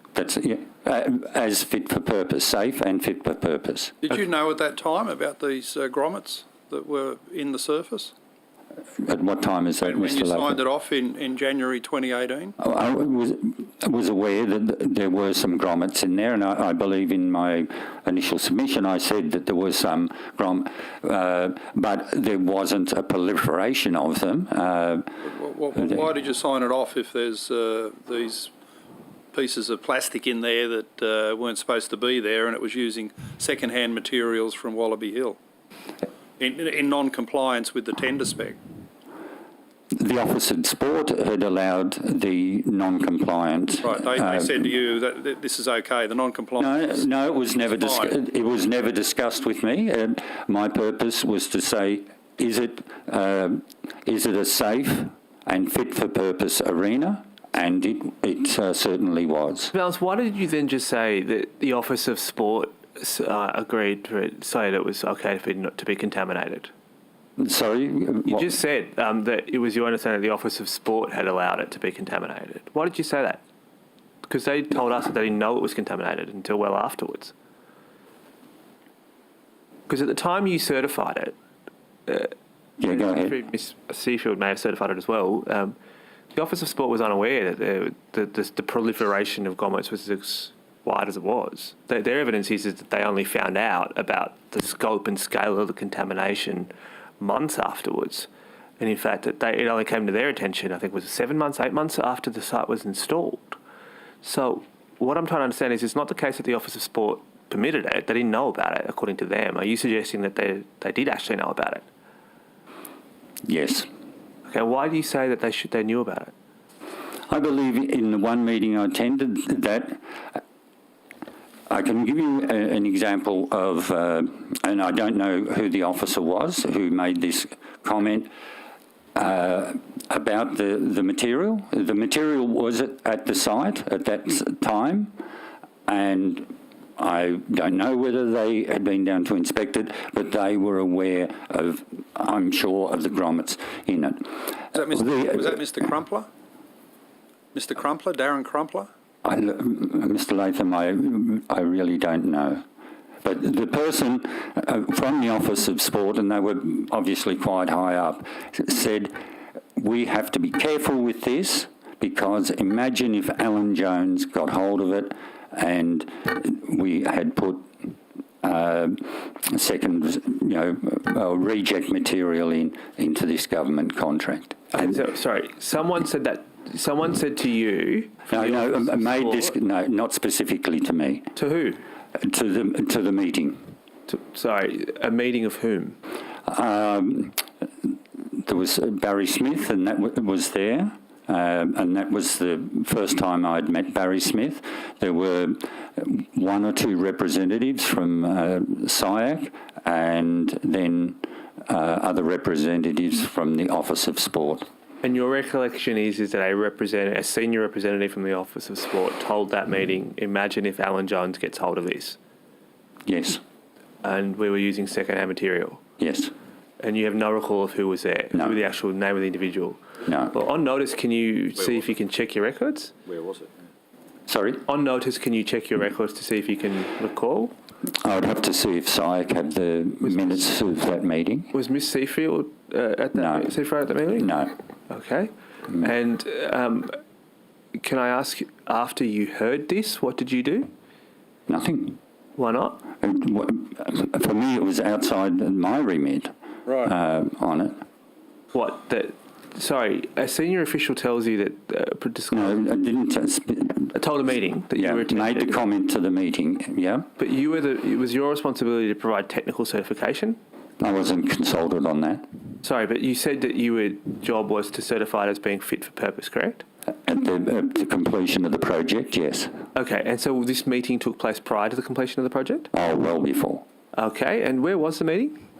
That's, yeah, uh, as fit for purpose, safe and fit for purpose. Did you know at that time about these uh, grommets that were in the surface? At what time is that, And when Mr you signed Lover? it off in, in January 2018? I I was, was aware that th- there were some grommets in there, and I, I believe in my initial submission I said that there were some grom, uh, but there wasn't a proliferation of them. Uh, Wh- wh- wh- Why did you sign it off if there's uh, these pieces of plastic in there that uh, weren't supposed to be there and it was using second-hand materials from Wallaby Hill? In, in- in non-compliance with the tender spec? the Office of Sport had allowed the non-compliant. Right, they, uh, they said to you that that this is okay, the No, non-compliance. no, it was never It's discussed. fine. It was never discussed with me. And my purpose was to say, is it um is it a safe and fit for purpose arena? And it it uh, certainly was. Valence, why did you then just say that the Office of Sport uh, agreed for it, say that it was okay for it not to be contaminated? Sorry, You what, just said um, that it was your understanding that the Office of Sport had allowed it to be contaminated. Why did you say that? Because they told us that they didn't know it was contaminated until well afterwards. Because at the time you certified it, yeah, go ahead. Miss Seafield may have certified it as well. Um, the Office of Sport was unaware that the, the, the, the proliferation of grommets was as wide as it was. Their, their evidence is, is that they only found out about the scope and scale of the contamination months afterwards. And in fact, that they, it only came to their attention, I think, was seven months, eight months after the site was installed. So, what I'm trying to understand is it's not the case that the Office of Sport permitted it, they didn't know about it, according to them. Are you suggesting that they, they did actually know about it? Yes. Okay, why do you say that they should they knew about it? I believe in the one meeting I attended that I can give you a, an example of, uh, and I don't know who the officer was who made this comment uh, about the, the material. The material was at, at the site at that s- time, and I don't know whether they had been down to inspect it, but they were aware of, I'm sure, of the grommets in it. Was that Mr. The- was that Mr. Crumpler? Mr. Crumpler, Darren Crumpler? I, Mr. Latham, I, I really don't know. But the person uh, from the Office of Sport, and they were obviously quite high up, s- said, We have to be careful with this because imagine if Alan Jones got hold of it and we had put uh, second, you know, uh, reject material in into this government contract. And So, sorry, someone said that. Someone said to you. no, from the no, Office I of made this, Sport- no, not specifically to me. To who? to the to the meeting. To, sorry, a meeting of whom? Um, there was uh, Barry Smith, and that w- was there, um, and that was the first time I'd met Barry Smith. There were uh, one or two representatives from uh, SIAC, and then uh, other representatives from the Office of Sport. And your recollection is is that a representative, a senior representative from the Office of Sport, told that meeting, "Imagine if Alan Jones gets hold of this," Yes, and we were using secondhand material. yes, And you have no recall of who was there, No. who the actual name of the individual. no, Well, on notice, can you see if you can check your records? Where was it? sorry. On notice, can you check your records to see if you can recall? I'd have to see if SIAC had the minutes of that meeting. Was Miss Seafield uh, at that No. Seafield at that meeting? No. Okay. And um, can I ask, after you heard this, what did you do? Nothing. Why not? It w- For me, it was outside my remit Right. uh, on it. What that? Sorry, a senior official tells you that uh, pre- No, disclosed- I didn't. uh, sp- told a meeting that yeah, you were made the attending, comment to the meeting. Yeah, but you were the. It was your responsibility to provide technical certification. I wasn't consulted on that Sorry, but you said that your job was to certify it as being fit for purpose, correct? at the, at the completion of the project. Yes. Okay, and so this meeting took place prior to the completion of the project. Oh, well before Okay, and where was the meeting?